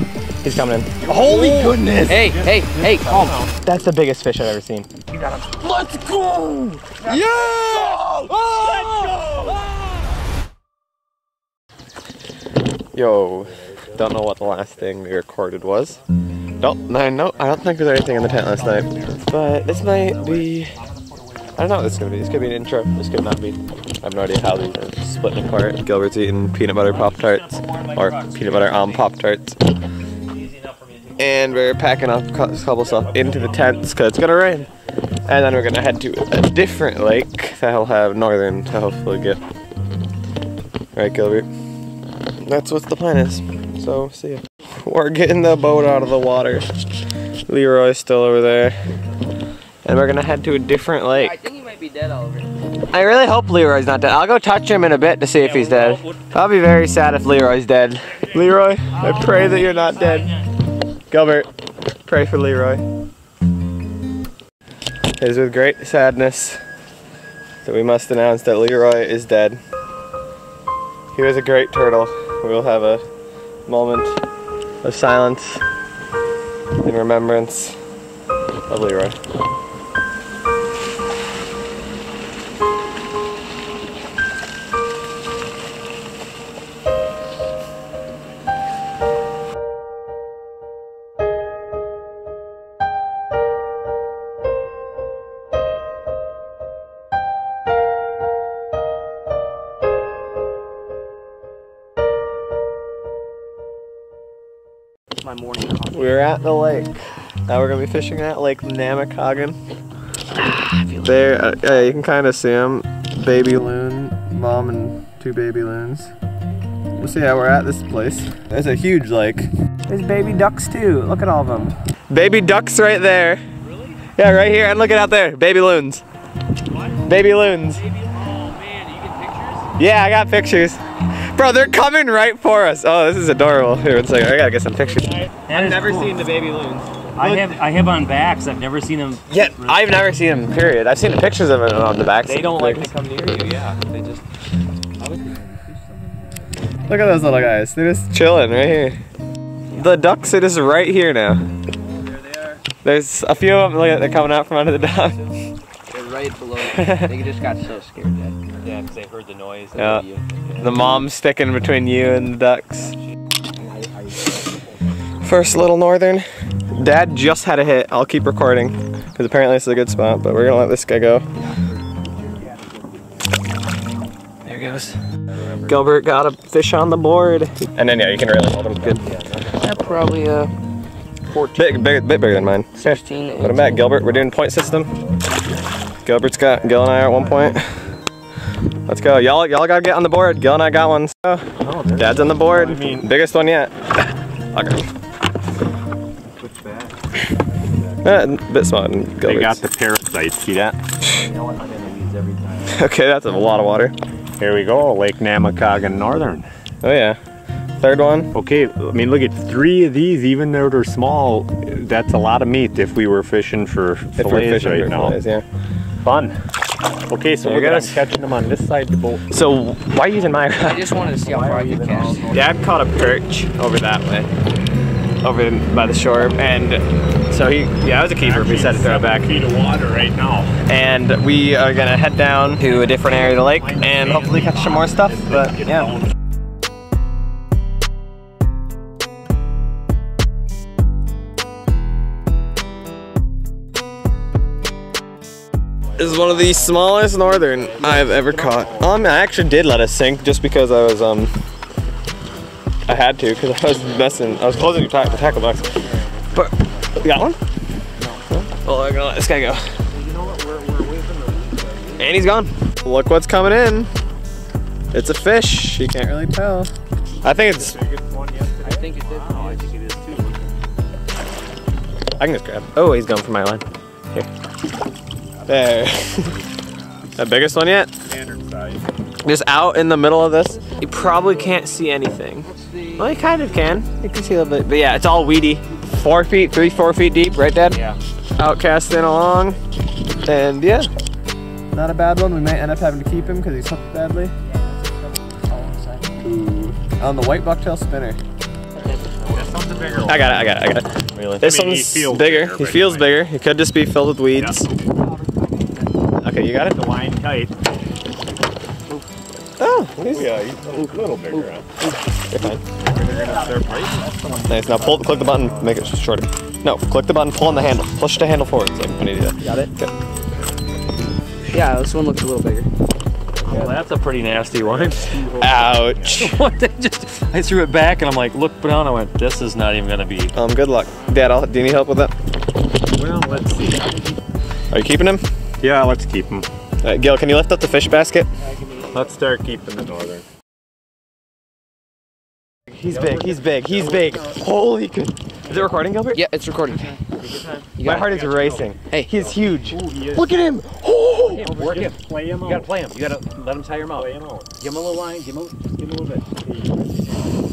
He's coming in. Holy goodness! Hey, hey, hey, calm. That's the biggest fish I've ever seen. You got him. Let's go! Yeah! Let's go! Ah! Yo, don't know what the last thing we recorded was. Nope, no, no, I don't think there's anything in the tent last night. But this might be, I don't know what this is gonna be. This could be an intro. This could not be. I have no idea how these are splitting apart. Gilbert's eating peanut butter pop tarts or peanut butter on pop tarts. And we're packing up a couple stuff into the tents because it's gonna rain. And then we're gonna head to a different lake that'll have northern to hopefully get. Right, Gilbert? That's what the plan is. So, see ya. We're getting the boat out of the water. Leroy's still over there. And we're gonna head to a different lake. I think he might be dead, Oliver. I really hope Leroy's not dead. I'll go touch him in a bit to see if he's dead. I'll be very sad if Leroy's dead. Leroy, I pray that you're not dead. Gilbert, pray for Leroy. It is with great sadness that we must announce that Leroy is dead. He was a great turtle. We will have a moment of silence in remembrance of Leroy. My morning coffee. We're at the lake. Now we're gonna be fishing at Lake Namekagon. There, uh, yeah, you can kind of see them. Baby loon, mom and two baby loons. We'll see how we're at this place. There's a huge lake. There's baby ducks too. Look at all of them. Baby ducks right there. Really? Yeah, right here. And look at out there. Baby loons. What? Baby loons. Oh man, you get pictures? Yeah, I got pictures. Bro, they're coming right for us. Oh, this is adorable. Here, one second. I gotta get some pictures. I've never seen the baby loons. I have I have on backs. I've never seen them. Yeah, I've never seen them, period. I've seen the pictures of it on the backs. They don't like to come near you. Yeah, they just. Look at those little guys. They're just chilling right here. The ducks are just right here now. There they are. There's a few of them. Look at they're coming out from under the dock. They're right below. they just got so scared. That. Yeah, because they heard the noise. Yeah. heard you. The mom's sticking between you and the ducks. First little northern. Dad just had a hit. I'll keep recording because apparently this is a good spot, but we're gonna let this guy go. There he goes. Gilbert got a fish on the board. And then yeah, you can really hold him good. Yeah, probably uh, 14, Big, big, bit bigger than mine. 16. Put him back, Gilbert. We're doing point system. Gilbert's got Gil and I are at one point. Let's go. Y'all y'all gotta get on the board. Gil and I got one. So Dad's on the board. Biggest one yet. Okay. Uh, a bit smaller than They got the parasites, see that? Okay, that's a lot of water. Here we go, Lake Namekagon Northern. Oh yeah. Third one. Okay, I mean, look at three of these, even though they're small, that's a lot of meat if we were fishing for If we're fillets fishing right for now. fillets, yeah. Fun. Okay, so There we're gonna go. catching them on this side of the boat. So why are you using my rod? I just wanted to see how far I could cast. Dad caught a perch over that way, over in- by the shore, and so he, yeah, I was a keeper. We said to throw it back, Feet of water right now. and we are gonna head down to a different area of the lake and hopefully catch some more stuff. But yeah. Is one of the smallest northern I've ever caught. Um, I actually did let it sink just because I was um I had to because I was messing. I was closing the tackle, tackle box. But you got one? No. Well, I'm gonna let this guy go. And he's gone. Look what's coming in. It's a fish. You can't really tell. I think it's. I think it did. Oh, I think it is too. I can just grab. Oh, he's gone for my line. Here. There. the biggest one yet? Standard size. Just out in the middle of this. You probably can't see anything. Well, you kind of can. You can see a little bit. But yeah, it's all weedy. Four feet, three, four feet deep, right, Dad? Yeah. Outcasting along. And yeah. Not a bad one. We might end up having to keep him because he's hooked badly. Ooh. On the white bucktail spinner. This one's a bigger one. I got it. I got it. I got it. Really? This I mean, he one's feels bigger. bigger, He feels anyway. bigger. He could just be filled with weeds. Okay, you got it. The line tight. Oh, he's, Yeah, he's a little bigger. huh? you're fine. They're gonna start breaking. Nice. Now pull, click the button, make it shorter. No, click the button, pull on the handle, push the handle forward. So when you do that. Got it? Okay. Yeah, this one looks a little bigger. Well, that's a pretty nasty one. Ouch. what? They just, I threw it back and I'm like, look down. I went, this is not even gonna be. Um, good luck, Dad. I'll, do you need help with that? Well, let's see. Are you keeping him? Yeah, let's keep them. Uh, Gil, can you lift up the fish basket? Let's start keeping the northern. He's big. He's big. He's big. Holy good. Is it recording, Gilbert? Yeah, it's recording. You My heart is racing. Hey. He's huge. He Look at him. Oh. Work him. Play him You gotta play him. You gotta let him tie your mouth. Play him out. Give him a little line. Give him, just give him a little bit.